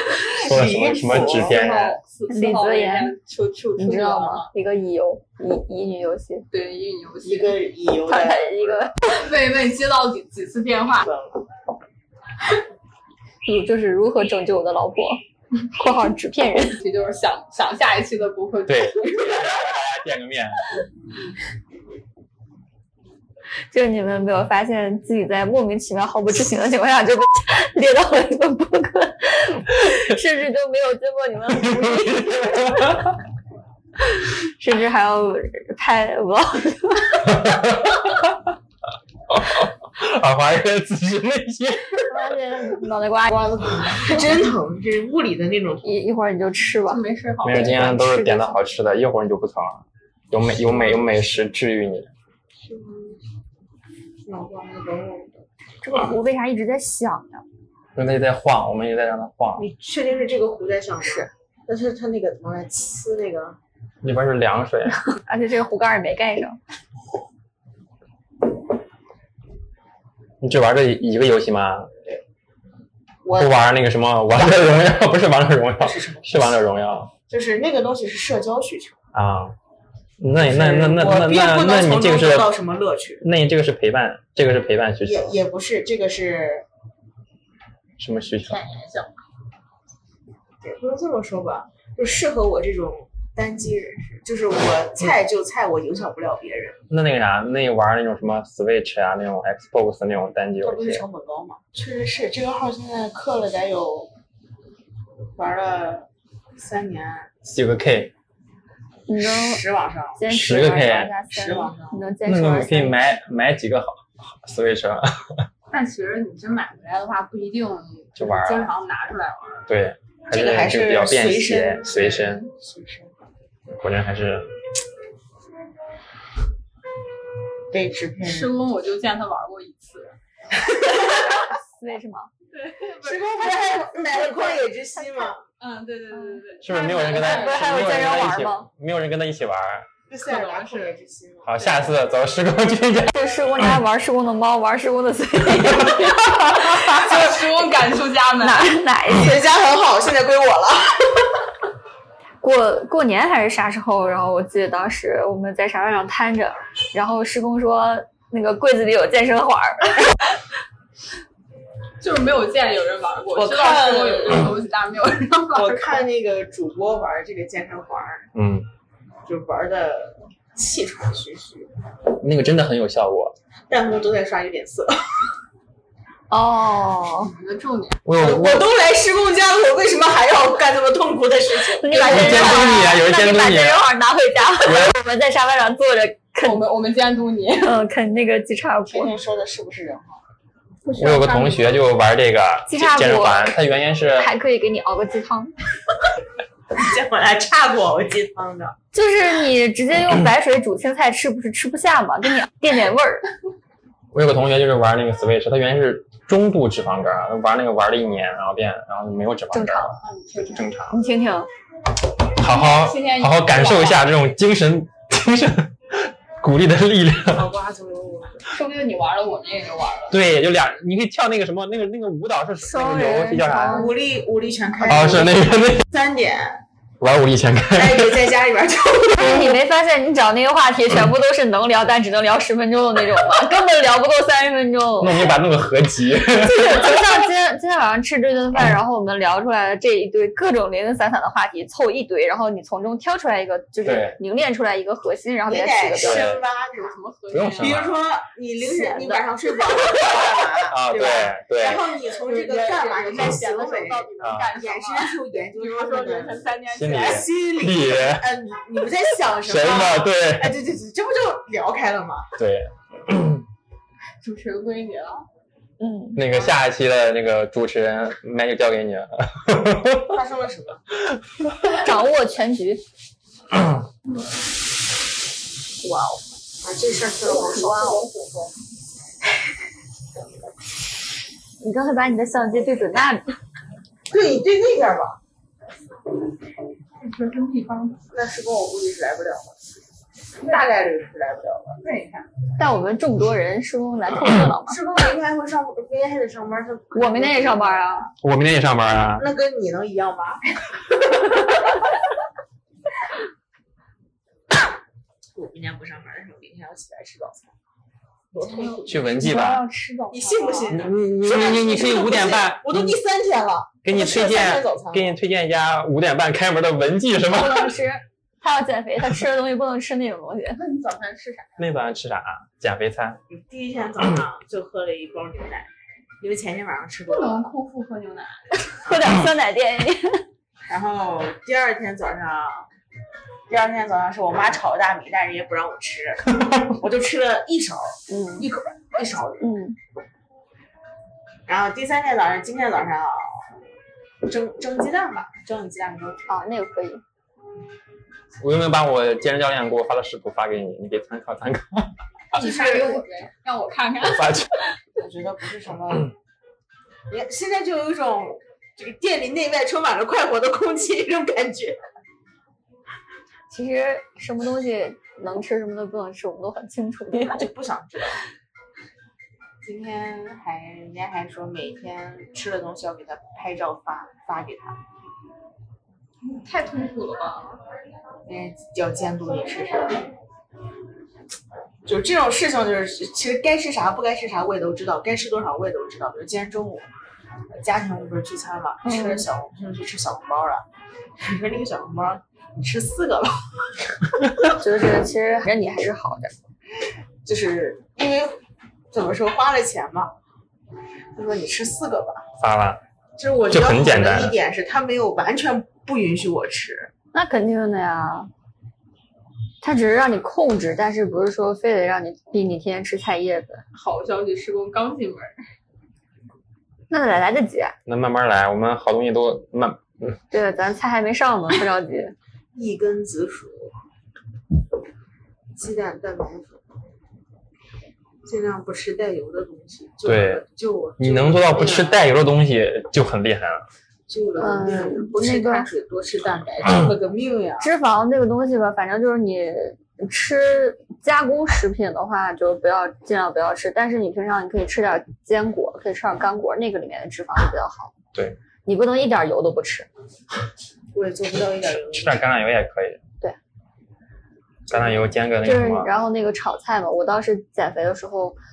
说了什么什么纸片人？四号，李四号泽位言置出出你出知道了啊吗？？一个乙游，乙乙女游戏，对，英语游戏一个乙游他的 一个被被接到几几次电话，乙就是如何拯救我的老婆 （括号纸片人这就是想想下一期的不会对，见个面，）。就是你们没有发现自己在莫名其妙、毫不知情的情况下就被 列到了一个博客， 甚至就没有经过你们的同意，甚至还要拍 vlog。 耳环是自己内心。发现脑袋瓜瓜子 疼，真疼，这是物理的那种。一一会儿你就吃吧。没事 好没。有，今天都是点的好吃的，一会儿你就不疼了。有美有美有美食治愈你。脑瓜子等我，这个壶为啥一直在响呀？因为它一直在晃，我们一直在让它晃，你确定是这个壶在上吗？是。但是它那个怎么来呲那个？里边是凉水。而且这个壶盖儿也没盖上。你只玩这一个游戏吗？我不玩那个什么王者荣耀，不是王者荣耀，是王者荣耀就是那个东西是社交需求。啊。那那那那我那并那不那能你从这中个是得到什么乐趣，那你这个是陪伴，这个是陪伴需求也，也不是，这个是什么需求？也不能这么说吧，就适合我这种单机人士，就是我菜就菜，我影响不了别人。那那个啥，那玩那种什么 Switch 啊，那种 Xbox 那种单机这游不是戏，成本高吗？确实是，这个号现在氪了得有玩了三年，几个 K，你能十往上，坚持十个玩 K 玩下三嗯十往上。你能坚那持个玩你可以三买买几个好好 Switch 啊。但其实你真买回来的话，不一定就玩儿啊经常拿出来玩儿。对，这个还就是比较便随携身随身，是是我觉得还是被纸嗯片人。施工我就见他玩过一次， Switch 吗？是 说他买了旷野之息吗？嗯，对对对对对，是不是没有人跟他，不是还有没有人健身跟他玩一起吗？没有人跟他一起玩。就现在玩旷野之息吗？好，下次走时光机家，去施工家玩施工的猫，玩施工的 Switch，把施工赶出家 门。哪哪一人家很好，现在归我了。 过过年还是啥时候？然后我记得当时我们在沙发上摊着，然后施工说那个柜子里有健身环儿，就是没有见有人玩过，我知道说有这个东西，但是没有人玩过。我看那个主播玩这个健身环儿，嗯，就玩的气喘吁吁，那个真的很有效果。弹幕都在刷有点色。哦，我们的重点，我有我 我都来施工家了，我为什么还要干这么痛苦的事情？你把有人健身监环督你啊有儿，人那监你督把你健身啊环儿拿回家。我们在沙发上坐着啃我们我们监督你。嗯啃那个鸡叉骨，天说的是不是人话？我有个同学就玩这个鸡叉骨健身环，他原先是还可以给你熬个鸡汤。这我还差过熬鸡汤的，就是你直接用白水煮青菜吃，不是吃不下吗？给你垫点味儿。我有个同学就是玩那个 Switch，他原先是中度脂肪肝，玩那个玩了一年，然后变然后就没有脂肪肝了，就正常。哎你听听，好好今天好好感受一下这种精神 精神鼓励的力量。脑瓜子有我。说不定你玩了，我们也就玩了。 对，就俩，你可以跳那个什么，那个那个舞蹈是双那个游人戏叫啥哦床？武力武力全开。哦，是那个那个 三点，玩武力全开。哎，对，在家里边就你没发现你找那些话题全部都是能聊，但只能聊十分钟的那种 吗？根本聊不够三十分钟。 那我们把弄个合 集，啊就是就像今天今天晚上吃这顿饭，然后我们聊出来的这一堆各种零零散散的话题凑一堆，然后你从中挑出来一个，就是对凝练出来一个核心，然后给 也它取得个标准。深挖这有种。什么核不用心想比啊？如说你凌晨你闲的晚上睡不着，你 干嘛？啊，对吧？对，啊然后你从啊这个干嘛你在看闲行的时候为到底能干什延么？伸出研究比如说凌晨三点起心理来，呃心理，力嗯，你们在想什神么？嘛，对哎，对对对，这不就聊开了 吗？对。主持人归你了。嗯，那个下一期的那个主持人，那就交给你了。发生了什么？掌握全局。啊，这事儿说的好爽你刚才把你的相机对准那里，对，对那边吧，这是地方，那施工我估计是来不了了，大概率是来不了了。问一下。但我们这么多人，是不是来凑热闹嘛？施工明天会上，明天还得上班，他我明天也上班。啊，我明天也上班啊。那跟你能一样吗？我明天不上班的时候，明天要起来吃早餐，多痛苦！去文记吧。要吃早你信不信？你你你你可以五点半，我都第三天了，给你推荐，早餐给你推荐一家五点半开门的文记是不吗？能吃。他要减肥，他吃的东西不能吃那种东西。那你早餐吃啥？那早上吃啥？减肥餐。第一天早上就喝了一包牛奶，因为前天晚上吃多不能了。空腹喝牛奶。喝点酸奶垫。然后第二天早上，第二天早上是我妈炒的大米，但是也不让我吃，我就吃了一勺嗯一口一勺。嗯，然后第三天早上，今天早上蒸蒸鸡蛋吧，蒸了鸡蛋羹。啊，那个可以。我有没有把我健身教练给我发的食谱发给你？你可以参考参考。你发给我呗，让我看看。我发去。我觉得不是什么，也现在就有一种这个店里内外充满了快活的空气，这种感觉。其实什么东西能吃，什么都不能吃，我们都很清楚的。就不想知道。今天还人家还说每天吃的东西要给他拍照发发给他，太痛苦了吧？人家要监督你吃啥。就这种事情，就是其实该吃啥不该吃啥我也都知道，该吃多少我也都知道。比如今天中午家庭不是聚餐嘛，吃小红就去吃小红包了。 你说那个小红包你吃四个吧，就是其实人你还是好的。就是因为怎么说花了钱嘛，他说你吃四个吧。 发了。就是我觉得就很好简的单一点是，他没有完全不允许我吃，那肯定的呀，他只是让你控制，但是不是说非得让你逼你天天吃菜叶子？好消息，施工刚进门。那哪来得及啊？那慢慢来，我们好东西都慢。对，啊咱菜还没上呢，不着急。一根紫薯，鸡蛋蛋白粉，尽量不吃带油的东西。就对，就我你能做到不啊吃，带油的东西就很厉害了。就我的命嗯不吃那个碳水，多吃蛋白，这么个命呀。脂肪这个东西吧，反正就是你吃加工食品的话，就不要尽量不要吃。但是你平常你可以吃点坚果，可以吃点干果，那个里面的脂肪会比较好。对，你不能一点油都不吃。我也做不到一点油。吃点橄榄油也可以。对。橄榄油煎个那就个是什么，然后那个炒菜嘛，我当时减肥的时候，